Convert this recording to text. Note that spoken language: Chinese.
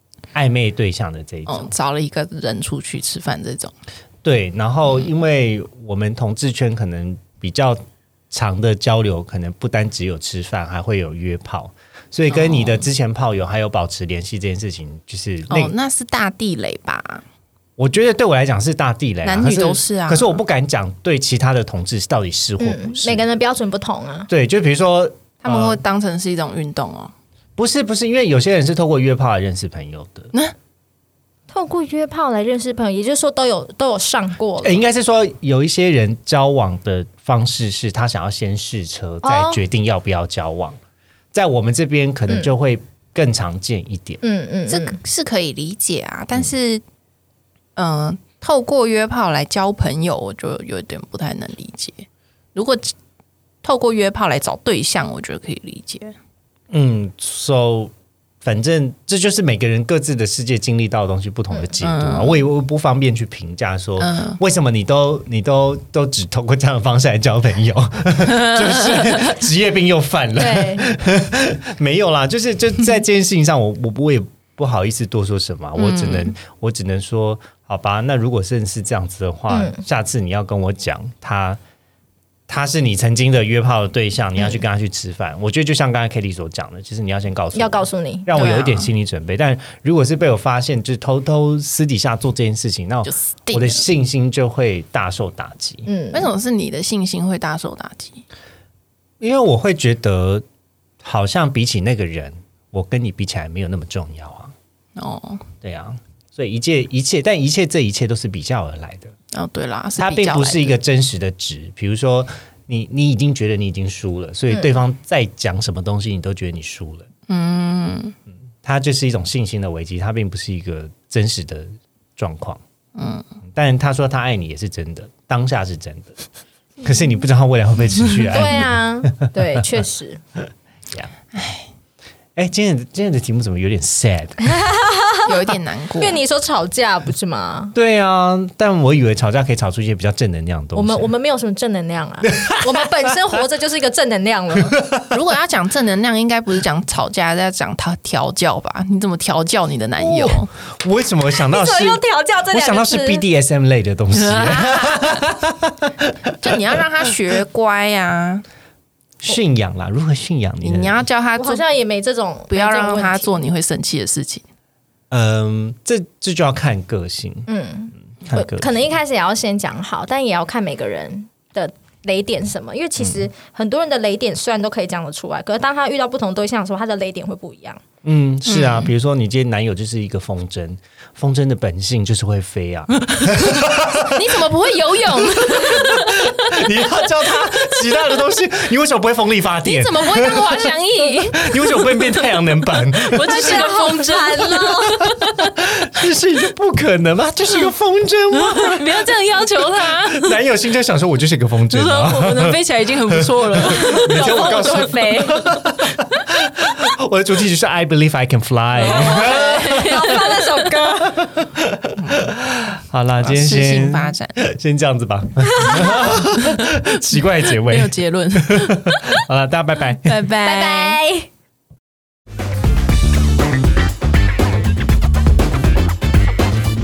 暧昧对象的这一种，哦，找了一个人出去吃饭这种，对，然后嗯因为我们同志圈可能比较长的交流，可能不单只有吃饭，还会有约炮，所以跟你的之前炮友还有保持联系这件事情，就是那哦，那是大地雷吧？我觉得对我来讲是大地雷啊、男女可是都是啊可是我不敢讲对其他的同志到底是或嗯不，是。每个人的标准不同啊。对，就比如说，他们会当成是一种运动哦。不是不是，因为有些人是透过约炮来认识朋友的。透过约炮来认识朋友，也就是说都有都有上过了呃诶，应该是说有一些人交往的方式是他想要先试车，再决定要不要交往。在我们这边可能就会更常见一点。嗯嗯， 这个是可以理解啊，但是，嗯、透过约炮来交朋友，我就有点不太能理解。如果透过约炮来找对象，我觉得可以理解。嗯，so 反正这就是每个人各自的世界经历到的东西不同的解读啊。我也我不方便去评价说为什么你都你都都只通过这样的方式来交朋友， 就是职业病又犯了。对，没有啦，就是就在这件事情 上，我我我也不好意思多说什嗯么啊，我只能、我只能说，好吧，那如果真的是这样子的话，嗯下次你要跟我讲他。他是你曾经的约炮的对象，你要去跟他去吃嗯饭。我觉得就像刚才 Kitty 所讲的，就是你要先告诉我要告 诉你，让我有一点对啊心理准备。但如果是被我发现，就是偷偷私底下做这件事情，那就死定我的了信心就会大受打击。嗯，为什么是你的信心会大受打击？因为我会觉得，好像比起那个人，我跟你比起来没有那么重要啊。哦对啊，所以一切一切，但一切这一切都是比较而来的，哦，对啦，是它比并较不来是一的个真实的值。比如说，你你已经觉得你已经输了，所以对方再讲什么东西，你都觉得你输了。嗯它就是一种信心的危机，它并不是一个真实的状况。嗯，但他说他爱你也是真的，当下是真的，可是你不知道未来会不会持续爱对你。啊，对，确实，哎，今天的今天的题目怎么有点 sad？有一点难 过因为。你说吵架不是吗？对啊，但我以为吵架可以吵出一些比较正能量的东西。我们我们没有什么正能量啊，我们本身活着就是一个正能量了。啊如果要讲正能量，应该不是讲吵架，要讲他调教吧？你怎么调教你的男友？哦我为什么想到你是怎么用调教这我两想到个是字？ BDSM 类的东 西，就你要让他学乖呀、驯养啦，如何驯养 你你的？你要叫他我做好，像也没这种，不要没这种让他问题做你会生气的事情。嗯，这这就要看个性，嗯，看个我性可能一开始也要先讲好，但也要看每个人的雷点什么，因为其实很多人的雷点虽然都可以讲得出来，可是当他遇到不同对象的时候，他的雷点会不一 样。嗯是啊，比如说你今天男友就是一个风筝，风筝的本性就是会飞啊， 你怎么不会游泳？你要教他其他的东西，你为什么不会风力发电？怎么不会当 滑翔翼？你为什么不会变太阳能板？ 我只是个风筝，这是一个不可能啊，就是一个风筝啊！不要这样要求 他。男友心中想说，我就是一个风 就筝说啊， 我能飞起来已经很不错了，每天我告诉就会飞。 我的主题曲是 I believe I can fly。然后放那首歌，好啦，今天事情先发展先这样子吧， 奇怪的结没尾有。结论，好了，大家拜拜。 拜拜拜拜。拜。